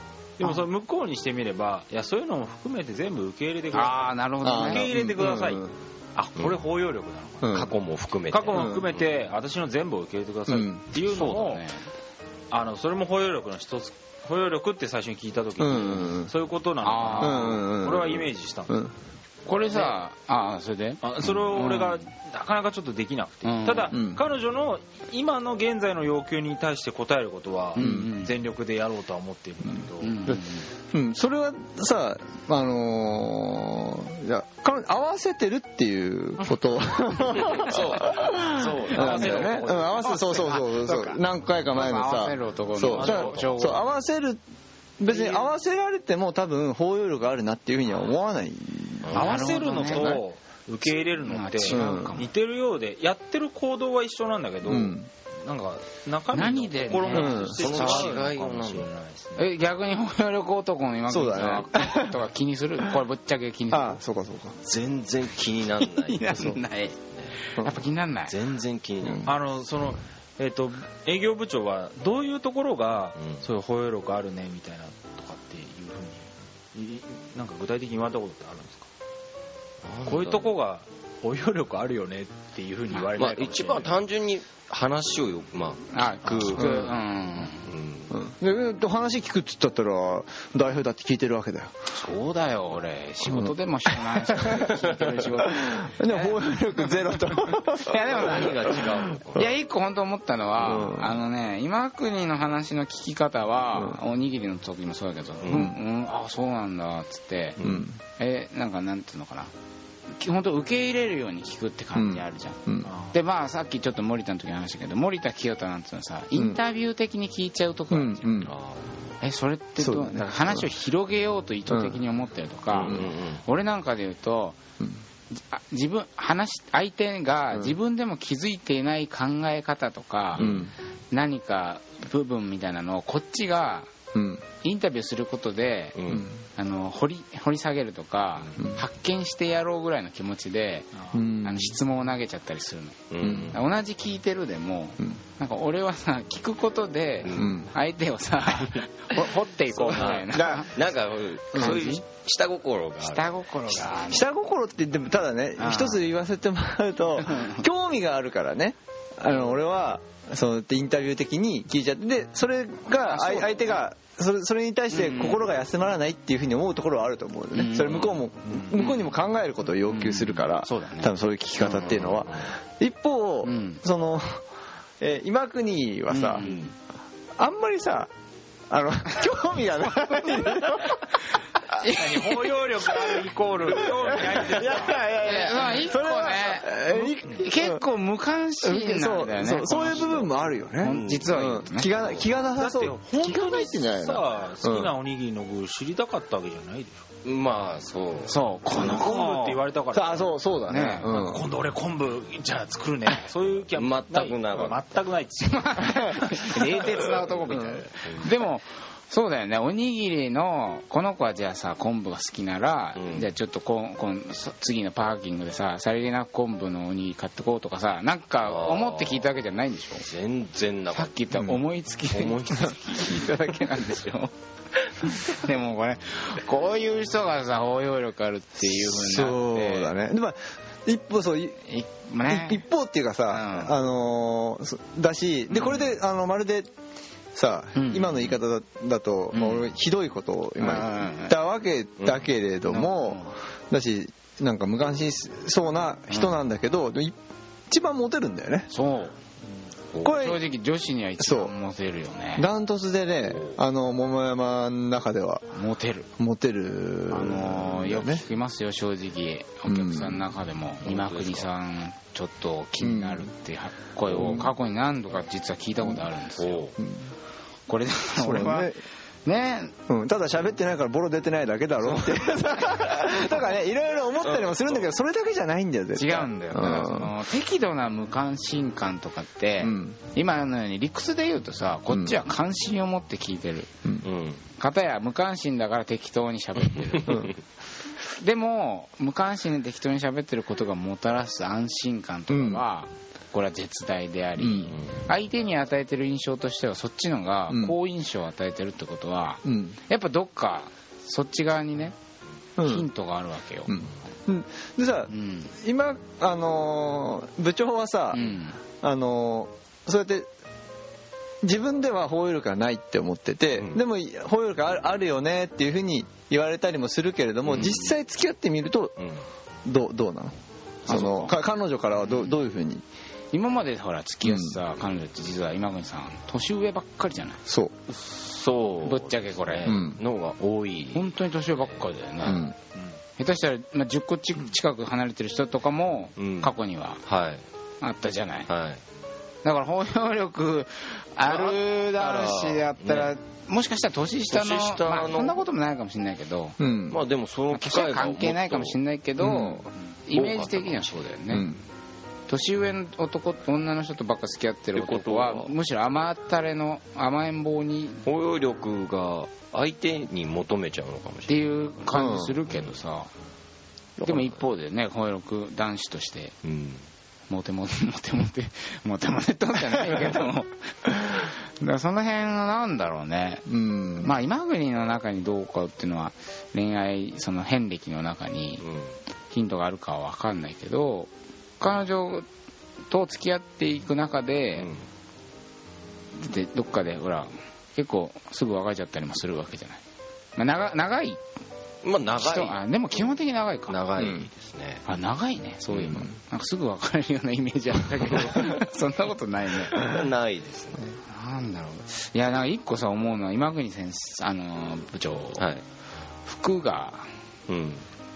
でもその向こうにしてみればいやそういうのも含めて全部受け入れてくだあさあいなるほあどー受けね入れてくださいうんあこれ包容力なのかうん過去も含めて過去も含めて私の全部を受け入れてくださいっていうのそうも、だねあのそれも包容力の一つ包容力って最初に聞いた時うに、んうんうんそういうことなのかあなーうんうん俺はイメージしたの、うんこれさああそれであそれを俺がなかなかちょっとできなくて、うんただ、うん彼女の今の現在の要求に対して応えることはうん全力でやろうとは思っているんだけど、うんうんうん、それはさ、あのー、いや彼女合わせてるっていうことそうなんだよね。うん、合わせ、そうそうそうそう何回か前の合わさせる男、のそう、だから情報そう合わせる、別に合わせられても多分包容力あるなっていうふうには思わない。合わせるのなるほどねと受け入れるのって違うかも似てるようでやってる行動は一緒なんだけど、うん、なんか中身何のでね心のうん質が違うのかもしれないですね。え逆に包容力男の今そうだね君とか気にするこれぶっちゃけ気にするああ、そうかそうか。全然気になんな いんないやっぱ気になんない全然気にならないあのそのえっと営業部長はどういうところがうんそういう包容力あるねみたいなとかっていうふうにいなんか具体的に言われたことってあるんですかこういうとこが包容力あるよねっていうふうに言われまなあいかもし一れない番単純に話をよくまああ聞聞くくうんうんうん、で話聞くっつったったら代表だって聞いてるわけだよ。そうだよ俺仕事でもしてないし聞いてる仕事でも包容力ゼロ と。いやでも何が違うのかいや一個本当思ったのは、うんあのね今国の話の聞き方は、おにぎりの時もそうだけど、うんんうん、あそうなんだっつって、うん、えなんかなんていうのかなき本当受け入れるように聞くって感じあるじゃん、うん、でまあさっきちょっと森田の時に話したけど森田清太なんていうのはさインタビュー的に聞いちゃうとこうあるじゃんん、うん。えそれってどうそうだだねから話を広げようと意図的に思ってるとか、うんうん俺なんかで言うと、うんあ自分話し相手が自分でも気づいていない考え方とか、うん、何か部分みたいなのをこっちがうん、インタビューすることで、うんうん、あの掘り掘り下げるとか、うん発見してやろうぐらいの気持ちで、うんあの質問を投げちゃったりするの、うん同じ聞いてるでも、うんなんか俺はさ聞くことで、うん相手を さほ掘っていこうみたいなななんかそういう下心がある下心がある下心って言ってもただねああ 一つ言わせてもらうと興味があるからねあの俺はそうやってインタビュー的に聞いちゃってでそれがあい相手がそれそれに対して心が休まらないっていうふうに思うところはあると思うよね、うんそれ向こうも、向こうにも考えることを要求するから、うんそうだね多分そういう聞き方っていうのは、一方、うんその、えー今国はさ、うんあんまりさ あの興味がないい包容力あるイコール興味ないってやいやいやえまあ一個ねえーい結構無関心なんだよねそうそうそういう部分もあるよね、うん実は言うとうんね気がな気がなださってそう本当にさうん好きなおにぎりの具知りたかったわけじゃないでしまあ、そう。そうこのょ子昆布って言われたからさあそうそうだねねうん今度俺昆布じゃあ作るねそういう気は全くなかった全くないっすよ冷徹な男みたいなでもそうだよねおにぎりのこの子はじゃあさ昆布が好きなら、うんじゃあちょっとこんこんそ次のパーキングでささりげなく昆布のおにぎり買ってこうとかさなんか思って聞いたわけじゃないんでしょ全然なさかっっき言った思いつきで思いつき聞いただけなんでし ょでもこれこういう人がさ包容力あるっていうふそううになっだてねでも一方そういいねい一方っていうかさ、うんあのーそだしでこれで、あのまるでさ、うん今の言い方だだと、まあ、うん俺ひどいことを今うん言ったわけだけれども、だしなんか無関心そうな人なんだけど、でもい一番モテるんだよねそうこ正れ直女子には一番モテるよねダントツでねあの桃山の中ではモテるモテるあのーよく聞きますよ正直お客さんの中でもうん今国さんちょっと気になるっていう声を過去に何度か実は聞いたことあるんですた。よおこれだから俺はそうねうん、ただ喋ってないからボロ出てないだけ だろってとかねいろいろ思ったりもするんだけどそれだけじゃないんだよ絶違対うんだよだからその適度な無関心感とかってうん今のように理屈で言うとさこっちは関心を持って聞いてるううん。片や無関心だから適当に喋ってるでも無関心で適当に喋ってることがもたらす安心感とかは、これは絶大であり、うん相手に与えてる印象としてはそっちのがうん好印象を与えてるってことは、うんやっぱどっかそっち側にねうんヒントがあるわけよ、うんうんでさうん今あのー部長はさ、うんあのーそうやって自分では包容力がないって思ってて、うんでも包容力あるあるよねっていうふうに言われたりもするけれども、うん実際付き合ってみるとうん。どうどうなのそのか彼女からはどうどういうふうに今までほら付き合ってた彼女って実は今国さん年上ばっかりじゃないそそう。ぶっちゃけこれ、う、うんのが多い。本当に年上ばっかりだよね、うん、下手したら、まあ、10個ち近く離れてる人とかもうん過去にははい。あったじゃない、はい。だから包容力ある男子だったら、ねもしかしたら年下の年下のまあ、そんなこともないかもしれないけど、うんまあでもそまのあ機年は会が。関係ないかもしれい。ないけど、うんイメージ的にはそうだよね、うん年上の男と女の人とばっか付き合ってる男ってこはとはむしろ甘ったれの甘えん坊に包容力が相手に求めちゃうのかもっしてれないい。う感じするけどさ、でも一方でね包容力男子としてうん。モテモテモテモテモテモテとんじゃないけどもだからその辺はなんだろうねうんまあ今国の中にどうかっていうのは恋愛その遍歴の中にヒントがあるかは分かんないけど彼女と付き合っていく中うでん。でどっかでほら結構すぐ別れちゃったりもするわけじゃない、まあ、長長いうん。まあ人長い。あでも基本的に長いか長いですね。あ長いねそういうの、うんなんかすぐ別れるようなイメージあったけど そんなことないねないですね。なんだろういやなんか一個さ思うのは今国先生あのー部長、はい。服がうん。